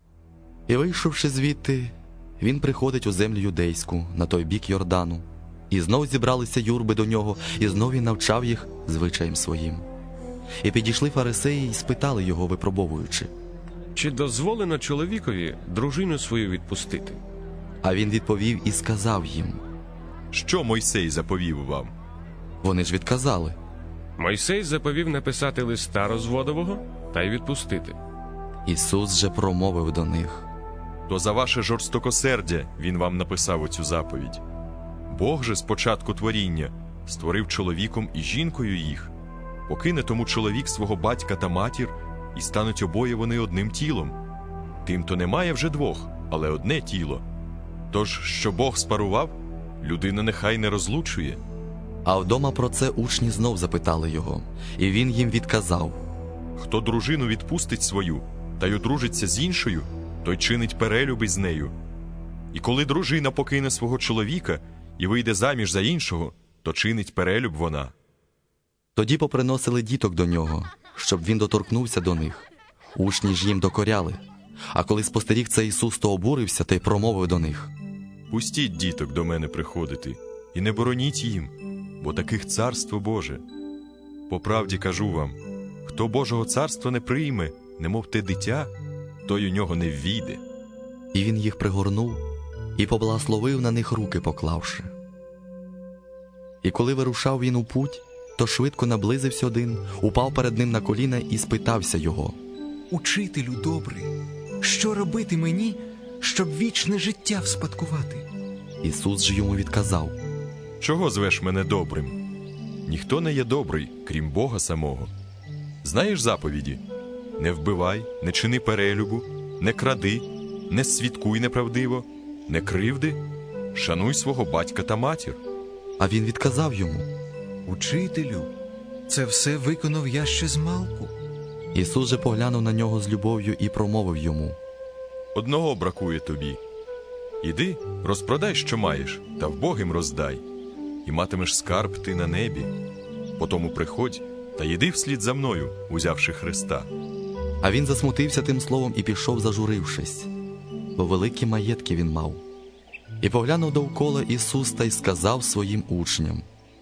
І вийшовши звідти, він приходить у землю юдейську на той бік Йордану. І знов зібралися юрби до нього, і знов він навчав їх звичаєм своїм. І підійшли фарисеї і спитали його, випробовуючи. Чи дозволено чоловікові дружину свою відпустити? А він відповів і сказав їм. Що Мойсей заповів вам? Вони ж відказали. Мойсей заповів написати листа розводового та й відпустити. Ісус же промовив до них. То за ваше жорстокосердя він вам написав оцю заповідь. Бог же з початку творіння створив чоловіком і жінкою їх, покине тому чоловік свого батька та матір, і стануть обоє вони одним тілом. Тим то немає вже двох, але одне тіло. Тож, що Бог спарував, людина нехай не розлучує. А вдома про це учні знов запитали його, і він їм відказав. Хто дружину відпустить свою та й одружиться з іншою, той чинить перелюби з нею. І коли дружина покине свого чоловіка і вийде заміж за іншого, то чинить перелюб вона. Тоді поприносили діток до нього, щоб він доторкнувся до них. Учні ж їм докоряли. А коли спостеріг це Ісус, то обурився та й промовив до них. Пустіть діток до мене приходити, і не бороніть їм, бо таких царство Боже. По правді кажу вам: хто Божого царства не прийме, немов те дитя, той у нього не ввійде. І він їх пригорнув і поблагословив на них руки поклавши. І коли вирушав він у путь, то швидко наблизився один, упав перед ним на коліна і спитався його. Учителю добрий, що робити мені, щоб вічне життя вспадкувати? Ісус же йому відказав. Чого звеш мене добрим? Ніхто не є добрий, крім Бога самого. Знаєш заповіді: не вбивай, не чини перелюбу, не кради, не свідкуй неправдиво, не кривди, шануй свого батька та матір. А він відказав йому. Учителю, це все виконав я ще з малку. Ісус же поглянув на нього з любов'ю і промовив йому. Одного бракує тобі. Іди, розпродай, що маєш, та вбогим роздай, і матимеш скарб ти на небі. Потому приходь та йди вслід за мною, узявши Христа. А він засмутився тим словом і пішов, зажурившись, бо великі маєтки він мав. І поглянув довкола Ісус та й сказав своїм учням.